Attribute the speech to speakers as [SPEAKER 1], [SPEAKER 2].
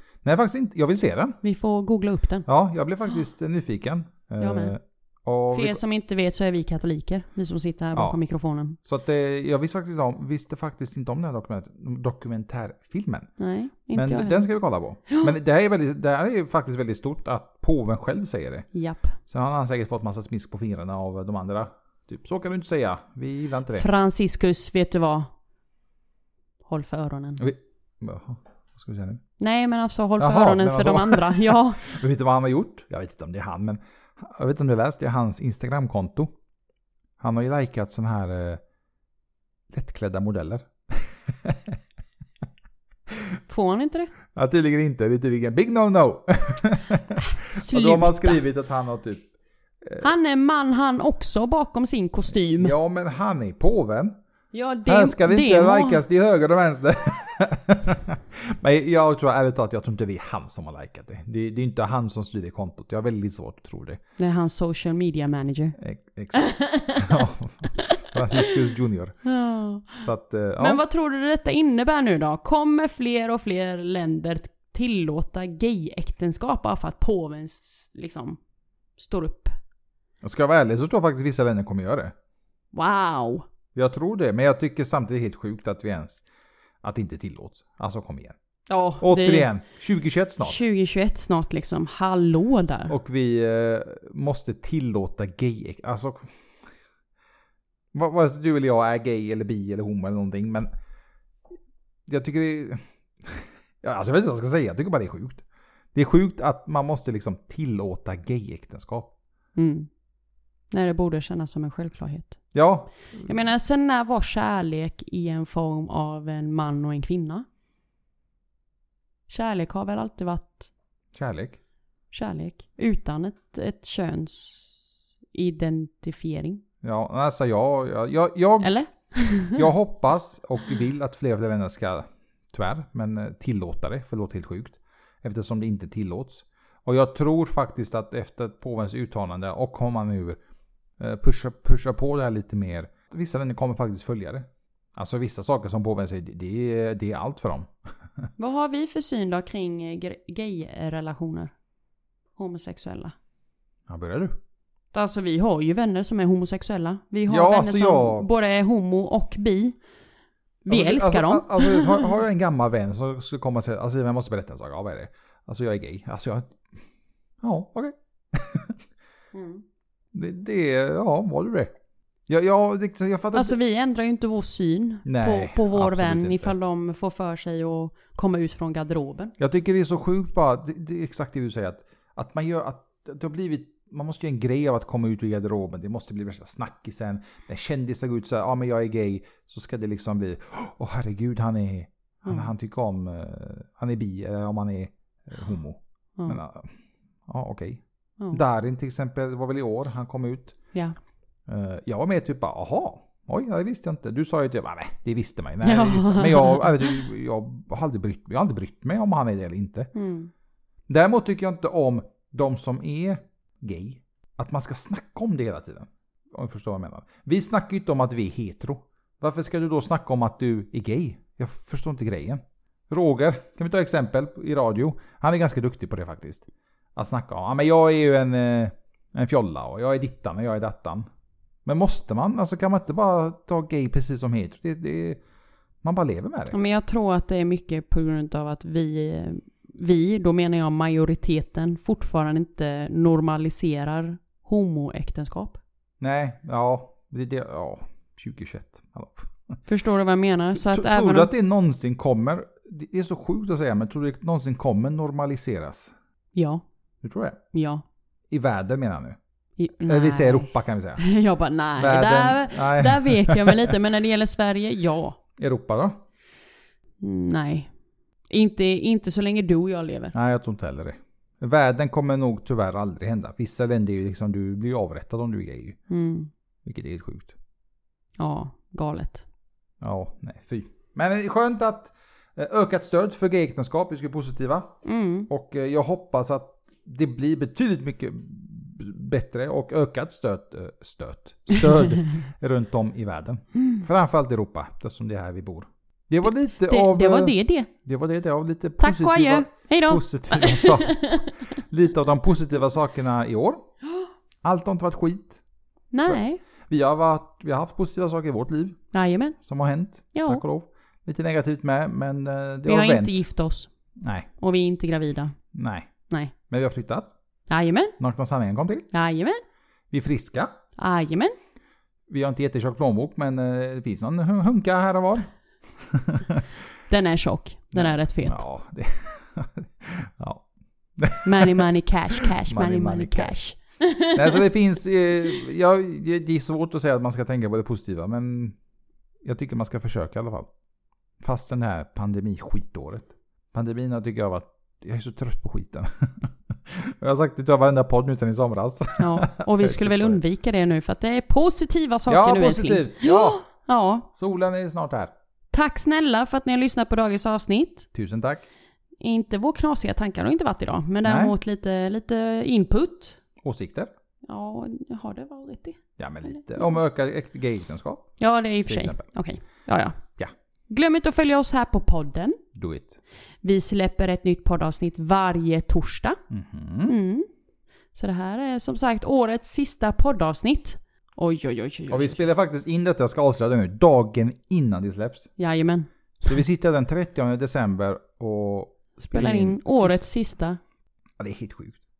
[SPEAKER 1] Nej faktiskt inte, jag vill se den.
[SPEAKER 2] Vi får googla upp den.
[SPEAKER 1] Ja, jag blev faktiskt eh, nyfiken. Eh,
[SPEAKER 2] Jag med.
[SPEAKER 1] och
[SPEAKER 2] För
[SPEAKER 1] vi,
[SPEAKER 2] er som inte vet så är vi katoliker, vi som sitter här bakom
[SPEAKER 1] Ja.
[SPEAKER 2] mikrofonen.
[SPEAKER 1] så att, eh, jag visste faktiskt, om, visste faktiskt inte om den här dokument, dokumentärfilmen.
[SPEAKER 2] Nej, inte
[SPEAKER 1] Men
[SPEAKER 2] jag
[SPEAKER 1] den
[SPEAKER 2] heller.
[SPEAKER 1] ska vi kolla på. Men det här, är väldigt, det här är ju faktiskt väldigt stort att påven själv säger det.
[SPEAKER 2] Japp.
[SPEAKER 1] Sen har han säkert fått massa smisk på fingrarna av de andra. Typ, så kan du inte säga. Vi gillar inte det.
[SPEAKER 2] Franciscus, vet du vad? Håll för öronen.
[SPEAKER 1] Vi, jaha, vad ska vi säga nu?
[SPEAKER 2] Nej men alltså håll för
[SPEAKER 1] Jaha,
[SPEAKER 2] öronen
[SPEAKER 1] men
[SPEAKER 2] för de
[SPEAKER 1] vadå?
[SPEAKER 2] andra. Ja.
[SPEAKER 1] Jag vet inte vad han har gjort. Jag vet inte om det är han, men jag vet inte om du har läst. Det är hans Instagramkonto. Han har ju likat sådana här eh, lättklädda modeller.
[SPEAKER 2] Får han inte det?
[SPEAKER 1] Ja, tydligen inte. Det är tydligen big no no. Och då har
[SPEAKER 2] Sluta.
[SPEAKER 1] man skrivit att han har typ...
[SPEAKER 2] Han är man han också bakom sin kostym.
[SPEAKER 1] Ja, men han är påven.
[SPEAKER 2] Ja, Mm. det,
[SPEAKER 1] Här ska vi inte
[SPEAKER 2] det må-
[SPEAKER 1] likas till höger och vänster. Men jag tror ärligt talat, jag tror inte det är han som har likat det. Det, det är inte han som styr det kontot. Jag har väldigt svårt att tro det.
[SPEAKER 2] Det är hans social media manager.
[SPEAKER 1] Ex- Exakt. ja. Franciscus Junior.
[SPEAKER 2] Ja.
[SPEAKER 1] Så att, eh, ja.
[SPEAKER 2] Men vad tror du detta innebär nu då? Kommer fler och fler länder tillåta gayäktenskap bara för att påven s- liksom står upp?
[SPEAKER 1] Ska jag vara ärlig så tror jag faktiskt vissa länder kommer göra det.
[SPEAKER 2] Wow!
[SPEAKER 1] Jag tror det, men jag tycker samtidigt helt sjukt att vi ens... Att det inte tillåts. Alltså kom igen.
[SPEAKER 2] Ja, det
[SPEAKER 1] Återigen, 2021
[SPEAKER 2] är
[SPEAKER 1] snart.
[SPEAKER 2] 2021 snart liksom. Hallå där.
[SPEAKER 1] Och vi eh, måste tillåta gay... Alltså... Vad- Vare sig du eller jag är gay eller bi eller homo eller någonting. Men jag tycker det är... Ja, alltså jag vet inte vad jag ska säga. Jag tycker bara det är sjukt. Det är sjukt att man måste liksom tillåta gayäktenskap.
[SPEAKER 2] Mm. Nej, det borde kännas som en självklarhet.
[SPEAKER 1] Ja,
[SPEAKER 2] Jag menar, sen när var kärlek i en form av en man och en kvinna? Kärlek har väl alltid varit
[SPEAKER 1] kärlek.
[SPEAKER 2] kärlek. Utan ett, ett könsidentifiering.
[SPEAKER 1] Ja, alltså jag, jag, jag, jag,
[SPEAKER 2] Eller?
[SPEAKER 1] jag hoppas och vill att fler och fler länder ska, tyvärr, men eh, tillåta det. För det låter helt sjukt. Eftersom det inte tillåts. Och jag tror faktiskt att efter påvens uttalande och om man nu eh, pushar, pushar på det här lite mer. Vissa länder kommer faktiskt följa det. Alltså vissa saker som påven säger, det- det är, det är allt för dem.
[SPEAKER 2] Vad har vi för syn då kring eh, gre- gay-relationer? Homosexuella.
[SPEAKER 1] Ja, börjar du?
[SPEAKER 2] Alltså vi har ju vänner som är homosexuella. Vi har
[SPEAKER 1] Ja,
[SPEAKER 2] vänner
[SPEAKER 1] alltså
[SPEAKER 2] som
[SPEAKER 1] jag-
[SPEAKER 2] både är homo och bi. Vi
[SPEAKER 1] Alltså,
[SPEAKER 2] älskar
[SPEAKER 1] alltså,
[SPEAKER 2] dem.
[SPEAKER 1] a- Alltså, har, har jag en gammal vän som skulle komma och säga, alltså jag måste berätta en sak, ja vad är det? Alltså jag är gay, alltså jag... Ja, okej.
[SPEAKER 2] Mm.
[SPEAKER 1] Det, det, ja var du det? Jag, jag, det, jag fattar
[SPEAKER 2] Alltså vi ändrar ju inte vår syn
[SPEAKER 1] Nej,
[SPEAKER 2] på, på vår
[SPEAKER 1] absolut
[SPEAKER 2] vän
[SPEAKER 1] inte.
[SPEAKER 2] ifall de får för sig att komma ut från garderoben.
[SPEAKER 1] Jag tycker det är så sjukt bara, det, det är exakt det du säger, att, att man gör, att det har blivit, man måste göra en grej av att komma ut ur garderoben, det måste bli värsta snackisen, när kändisar går ut och säger, ja ah, men jag är gay, så ska det liksom bli, åh herregud han är, han,
[SPEAKER 2] Mm.
[SPEAKER 1] han tycker om, eh, han är bi, eller om han är eh, homo.
[SPEAKER 2] Ja.
[SPEAKER 1] Men, ja, ja okej.
[SPEAKER 2] Ja.
[SPEAKER 1] Darin till exempel, det var väl i år han kom ut.
[SPEAKER 2] Ja.
[SPEAKER 1] Eh, Jag var med typ bara, aha, oj, ja, det visste jag inte. Du sa ju typ, "Ah, nej, det visste man ju. Nej,
[SPEAKER 2] Ja.
[SPEAKER 1] det visste man. Men jag, jag, vet inte, jag, har aldrig brytt, jag har aldrig brytt mig om han är det eller inte.
[SPEAKER 2] Mm.
[SPEAKER 1] Däremot tycker jag inte om de som är gay. Att man ska snacka om det hela tiden. Om du förstår vad jag menar. Vi snackar ju inte om att vi är hetero. Varför ska du då snacka om att du är gay? Jag förstår inte grejen. Roger, kan vi ta exempel i radio? Han är ganska duktig på det faktiskt. Att snacka om, ja men jag är ju en, eh, en fjolla och jag är dittan och jag är dattan. Men måste man? Alltså kan man inte bara ta gay precis som hetero? Det, det, man bara lever med det.
[SPEAKER 2] Men jag tror att det är mycket på grund av att vi, vi, då menar jag majoriteten, fortfarande inte normaliserar homoäktenskap.
[SPEAKER 1] Nej, ja. Det, det, ja 2021. Hallå.
[SPEAKER 2] Förstår du vad jag menar? Så att
[SPEAKER 1] Tro-
[SPEAKER 2] även
[SPEAKER 1] tror
[SPEAKER 2] om...
[SPEAKER 1] du att det någonsin kommer, det är så sjukt att säga, men tror du det någonsin kommer normaliseras?
[SPEAKER 2] Ja,
[SPEAKER 1] Du tror det?
[SPEAKER 2] ja.
[SPEAKER 1] I världen menar jag nu.
[SPEAKER 2] I-
[SPEAKER 1] Eller vi säger
[SPEAKER 2] nej.
[SPEAKER 1] Europa kan vi säga.
[SPEAKER 2] Jag bara nej,
[SPEAKER 1] världen,
[SPEAKER 2] där,
[SPEAKER 1] nej.
[SPEAKER 2] där vek jag mig lite. Men när det gäller Sverige, ja.
[SPEAKER 1] Europa då?
[SPEAKER 2] Nej. Inte, inte så länge du och jag lever.
[SPEAKER 1] Nej, jag tror inte heller det. Världen kommer nog tyvärr aldrig hända. Vissa länder är ju liksom, du blir ju avrättad om du är gay. ju.
[SPEAKER 2] Mm.
[SPEAKER 1] Vilket är helt sjukt.
[SPEAKER 2] Ja, galet.
[SPEAKER 1] Ja, nej, fy. Men det är skönt att eh, ökat stöd för gayäktenskap, vi ska ju positiva.
[SPEAKER 2] Mm.
[SPEAKER 1] Och eh, jag hoppas att det blir betydligt mycket bättre och ökat stöd, eh, stöd, stöd runt om i världen. Framförallt Europa, eftersom det är här vi bor. Det var lite
[SPEAKER 2] Det,
[SPEAKER 1] av...
[SPEAKER 2] det var
[SPEAKER 1] eh,
[SPEAKER 2] det det.
[SPEAKER 1] Det var det, det av lite
[SPEAKER 2] Tack och adjö.
[SPEAKER 1] positiva,
[SPEAKER 2] Hej då.
[SPEAKER 1] positiva saker. Lite av de positiva sakerna i år. Allt har inte varit skit.
[SPEAKER 2] Nej.
[SPEAKER 1] Vi har, varit, vi har haft positiva saker i vårt liv
[SPEAKER 2] Jajamän.
[SPEAKER 1] som har hänt. Tack
[SPEAKER 2] Ja.
[SPEAKER 1] och lov. Lite negativt med, men eh, det
[SPEAKER 2] Vi har
[SPEAKER 1] vänt.
[SPEAKER 2] inte gift oss.
[SPEAKER 1] Nej,
[SPEAKER 2] Och vi är inte gravida.
[SPEAKER 1] nej.
[SPEAKER 2] Nej.
[SPEAKER 1] Men vi har flyttat.
[SPEAKER 2] Jajamän.
[SPEAKER 1] Nakna sanningen kom till.
[SPEAKER 2] Jajamän.
[SPEAKER 1] Vi är friska.
[SPEAKER 2] Jajamän.
[SPEAKER 1] Vi har inte jättetjock plånbok men eh, det finns någon hun- hunka här och var.
[SPEAKER 2] Den är tjock. Den
[SPEAKER 1] Nej.
[SPEAKER 2] är rätt fet.
[SPEAKER 1] Ja, det... ja.
[SPEAKER 2] Money, money, cash, cash, money, money,
[SPEAKER 1] money,
[SPEAKER 2] cash.
[SPEAKER 1] Nej, så det finns... Eh, ja, det det är svårt att säga att man ska tänka på det positiva men jag tycker man ska försöka i alla fall. Fast den här pandemiskitåret. Pandemin har tycker jag varit... Jag är så trött på skiten. jag har sagt det till varenda podd nu sedan i somras.
[SPEAKER 2] Ja. Och vi skulle väl undvika det nu för att det är positiva saker
[SPEAKER 1] ja,
[SPEAKER 2] nu älskling.
[SPEAKER 1] positivt! Ja,
[SPEAKER 2] Ja.
[SPEAKER 1] solen är snart här.
[SPEAKER 2] Tack snälla för att ni har lyssnat på dagens avsnitt.
[SPEAKER 1] Tusen tack.
[SPEAKER 2] Inte vår knasiga tankar har inte varit idag, men
[SPEAKER 1] Nej.
[SPEAKER 2] däremot lite, lite input.
[SPEAKER 1] Åsikter?
[SPEAKER 2] Ja, har det varit det?
[SPEAKER 1] Ja, men lite. Om ökad äkt- gayäktenskap.
[SPEAKER 2] Ja, det är i och för
[SPEAKER 1] Till
[SPEAKER 2] sig.
[SPEAKER 1] exempel.
[SPEAKER 2] Okej. Ja, ja,
[SPEAKER 1] Ja.
[SPEAKER 2] Glöm inte att följa oss här på podden.
[SPEAKER 1] Do it.
[SPEAKER 2] Vi släpper ett nytt poddavsnitt varje torsdag.
[SPEAKER 1] Mhm.
[SPEAKER 2] Mm. Så det här är som sagt årets sista poddavsnitt. Oj, oj, oj. oj,
[SPEAKER 1] Och vi
[SPEAKER 2] oj.
[SPEAKER 1] spelar faktiskt in detta, jag ska avslöja det nu, dagen innan det släpps.
[SPEAKER 2] Jajamän.
[SPEAKER 1] Så vi sitter den 30 december och
[SPEAKER 2] Spelar in årets sista.
[SPEAKER 1] Ja, det är helt sjukt.